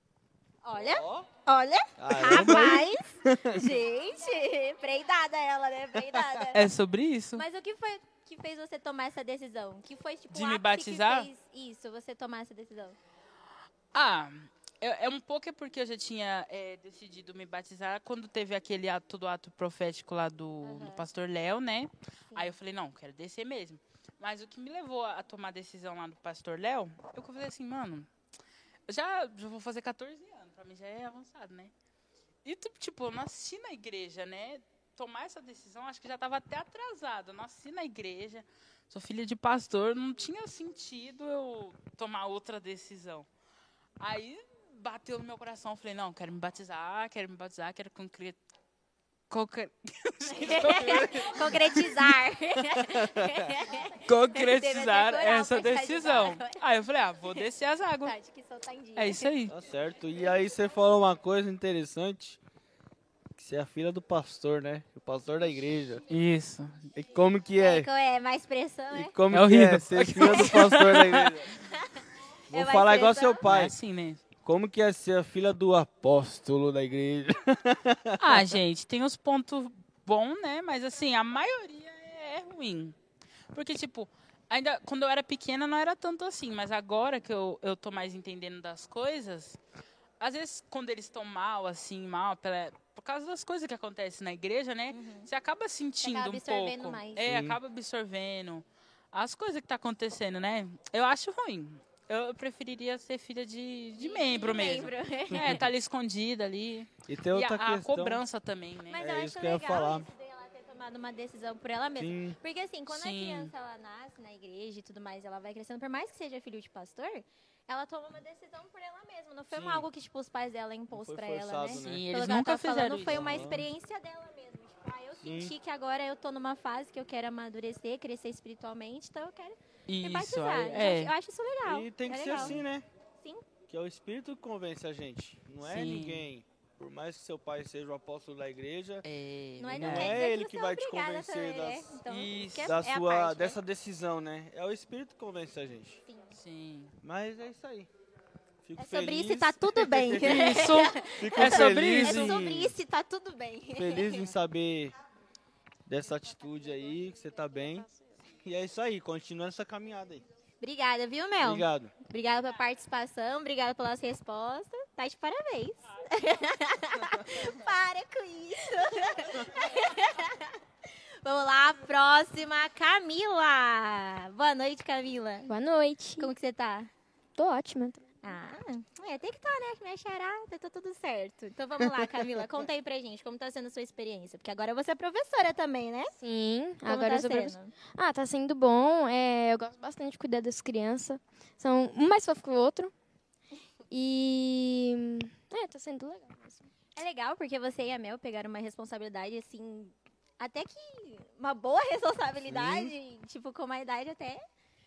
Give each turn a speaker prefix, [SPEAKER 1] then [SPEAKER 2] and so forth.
[SPEAKER 1] Olha, olha,
[SPEAKER 2] Caramba, hein?
[SPEAKER 1] rapaz. Gente, prendada ela, né? Prendada.
[SPEAKER 2] É sobre isso?
[SPEAKER 1] Mas o que foi que fez você tomar essa decisão? O que foi, tipo,
[SPEAKER 2] De
[SPEAKER 1] o
[SPEAKER 2] me
[SPEAKER 1] ápice
[SPEAKER 2] batizar?
[SPEAKER 1] que fez isso, você tomar essa decisão?
[SPEAKER 2] Ah, é, é um pouco é porque eu já tinha é, decidido me batizar quando teve aquele ato, todo ato profético lá do, do pastor Léo, né? Aí eu falei, não, quero descer mesmo. Mas o que me levou a a tomar a decisão lá do pastor Léo, eu falei assim, mano, eu já, já vou fazer 14 anos, pra mim já é avançado, né? E, tu- tipo, eu não assisti na igreja, né? Tomar essa decisão, acho que já estava até atrasada. Eu não assisti na igreja, sou filha de pastor, não tinha sentido eu tomar outra decisão. Aí bateu no meu coração, eu falei, não, quero me batizar, quero me batizar, quero concre... concre-
[SPEAKER 1] Concretizar. Teve até
[SPEAKER 2] concretizar
[SPEAKER 1] coral,
[SPEAKER 2] essa
[SPEAKER 1] coitado de
[SPEAKER 2] decisão.
[SPEAKER 1] Bárbara.
[SPEAKER 2] Aí eu falei, ah, vou descer as águas.
[SPEAKER 1] Tati, que soltar em dia.
[SPEAKER 2] É isso aí.
[SPEAKER 3] Tá certo. E aí você falou uma coisa interessante. Que você é a filha do pastor, né? O pastor da igreja.
[SPEAKER 2] Isso.
[SPEAKER 3] E como que é?
[SPEAKER 1] É, co- é mais pressão, é?
[SPEAKER 3] Como
[SPEAKER 2] É
[SPEAKER 3] que é
[SPEAKER 2] horrível.
[SPEAKER 3] ser filha do pastor da igreja? Vou
[SPEAKER 1] É mais
[SPEAKER 3] falar igual
[SPEAKER 1] pressão?
[SPEAKER 3] seu pai.
[SPEAKER 2] É assim, né?
[SPEAKER 3] Como que é ser a filha do apóstolo da igreja?
[SPEAKER 1] É
[SPEAKER 2] Ah, gente, tem uns pontos bons, né? Mas assim, a maioria é ruim. Porque, tipo, ainda quando eu era pequena não era tanto assim, mas agora que eu, eu tô mais entendendo das coisas, às vezes quando eles estão mal, assim, mal, pela- por causa das coisas que acontecem na igreja, né? Você acaba sentindo
[SPEAKER 1] Acaba
[SPEAKER 2] um
[SPEAKER 1] absorvendo
[SPEAKER 2] pouco.
[SPEAKER 1] mais.
[SPEAKER 2] É,
[SPEAKER 1] Sim.
[SPEAKER 2] acaba absorvendo as coisas que tá acontecendo, né? Eu acho ruim. Eu eu preferiria ser filha de, de membro mesmo.
[SPEAKER 1] membro.
[SPEAKER 2] É, tá ali escondida ali.
[SPEAKER 3] E tem outra
[SPEAKER 2] a, a
[SPEAKER 3] questão.
[SPEAKER 2] cobrança também, né?
[SPEAKER 1] Mas
[SPEAKER 3] É
[SPEAKER 1] eu
[SPEAKER 3] isso
[SPEAKER 1] acho
[SPEAKER 3] que eu ia
[SPEAKER 1] legal
[SPEAKER 3] falar.
[SPEAKER 1] isso dela ter tomado uma decisão por ela mesma.
[SPEAKER 3] Sim.
[SPEAKER 1] Porque assim, quando
[SPEAKER 2] Sim.
[SPEAKER 1] a criança ela nasce na igreja e tudo mais, ela vai crescendo, por mais que seja filho de pastor, ela toma uma decisão por ela mesma. Não foi
[SPEAKER 2] Sim.
[SPEAKER 1] algo que tipo, os pais dela impôs
[SPEAKER 2] foi
[SPEAKER 1] pra ela,
[SPEAKER 2] forçado,
[SPEAKER 1] né?
[SPEAKER 2] né? Sim,
[SPEAKER 1] Pelo
[SPEAKER 2] eles
[SPEAKER 1] que ela
[SPEAKER 2] nunca
[SPEAKER 1] tá falando,
[SPEAKER 2] fizeram
[SPEAKER 1] Foi
[SPEAKER 2] isso. né?
[SPEAKER 1] uma
[SPEAKER 2] Aham.
[SPEAKER 1] experiência dela mesma. Tipo, ah, eu
[SPEAKER 3] Sim.
[SPEAKER 1] senti que agora eu tô numa fase que eu quero amadurecer, crescer espiritualmente, então eu quero me
[SPEAKER 2] Isso,
[SPEAKER 1] batizar.
[SPEAKER 2] aí-
[SPEAKER 1] Eu
[SPEAKER 2] é.
[SPEAKER 1] acho- Eu acho isso legal.
[SPEAKER 3] E tem que
[SPEAKER 1] é
[SPEAKER 3] ser
[SPEAKER 1] legal.
[SPEAKER 3] assim, né?
[SPEAKER 1] Sim.
[SPEAKER 3] Que é o Espírito que convence a gente. Não é
[SPEAKER 2] Sim.
[SPEAKER 3] ninguém. Por mais que seu pai seja o apóstolo da igreja,
[SPEAKER 1] Não é,
[SPEAKER 3] não
[SPEAKER 1] não quer dizer
[SPEAKER 3] é ele
[SPEAKER 1] que,
[SPEAKER 3] que
[SPEAKER 1] você é
[SPEAKER 3] vai te
[SPEAKER 1] obrigada
[SPEAKER 3] convencer
[SPEAKER 1] também,
[SPEAKER 3] das-
[SPEAKER 1] né? Então, isso que é-
[SPEAKER 3] da
[SPEAKER 1] é a
[SPEAKER 3] sua,
[SPEAKER 1] parte, né?
[SPEAKER 3] dessa decisão, né? É o Espírito que convence a gente.
[SPEAKER 2] Sim.
[SPEAKER 3] Mas é isso aí. Fico
[SPEAKER 1] É sobre
[SPEAKER 3] feliz.
[SPEAKER 1] isso e tá tudo bem.
[SPEAKER 3] Isso. Fico
[SPEAKER 1] É sobre
[SPEAKER 3] feliz
[SPEAKER 1] isso. É
[SPEAKER 3] em-
[SPEAKER 1] sobre isso e tá tudo bem.
[SPEAKER 3] Feliz em saber dessa atitude aí, que você tá bem. E é isso aí, continua essa caminhada aí.
[SPEAKER 1] Obrigada, viu, Mel?
[SPEAKER 3] Obrigado.
[SPEAKER 1] Obrigada pela participação, obrigada pelas respostas. Tá de parabéns. Para com isso. Vamos lá, próxima, Camila. Boa noite, Camila. Boa noite. Como que você tá?
[SPEAKER 4] Tô ótima.
[SPEAKER 1] Ah, é, tem que estar, né? Que minha charada, tá tudo certo. Então vamos lá, Camila, conta aí pra gente como tá sendo a sua experiência. Porque agora você é professora também, né?
[SPEAKER 4] Sim,
[SPEAKER 1] Como
[SPEAKER 4] agora
[SPEAKER 1] tá
[SPEAKER 4] eu sou
[SPEAKER 1] sendo?
[SPEAKER 4] professora. Ah, tá sendo bom. é, eu gosto bastante de cuidar das crianças. São um mais fofo que o outro. E. É, tá sendo legal mesmo.
[SPEAKER 1] É legal porque você e a Mel pegaram uma responsabilidade, assim, até que uma boa responsabilidade, tipo, com uma idade até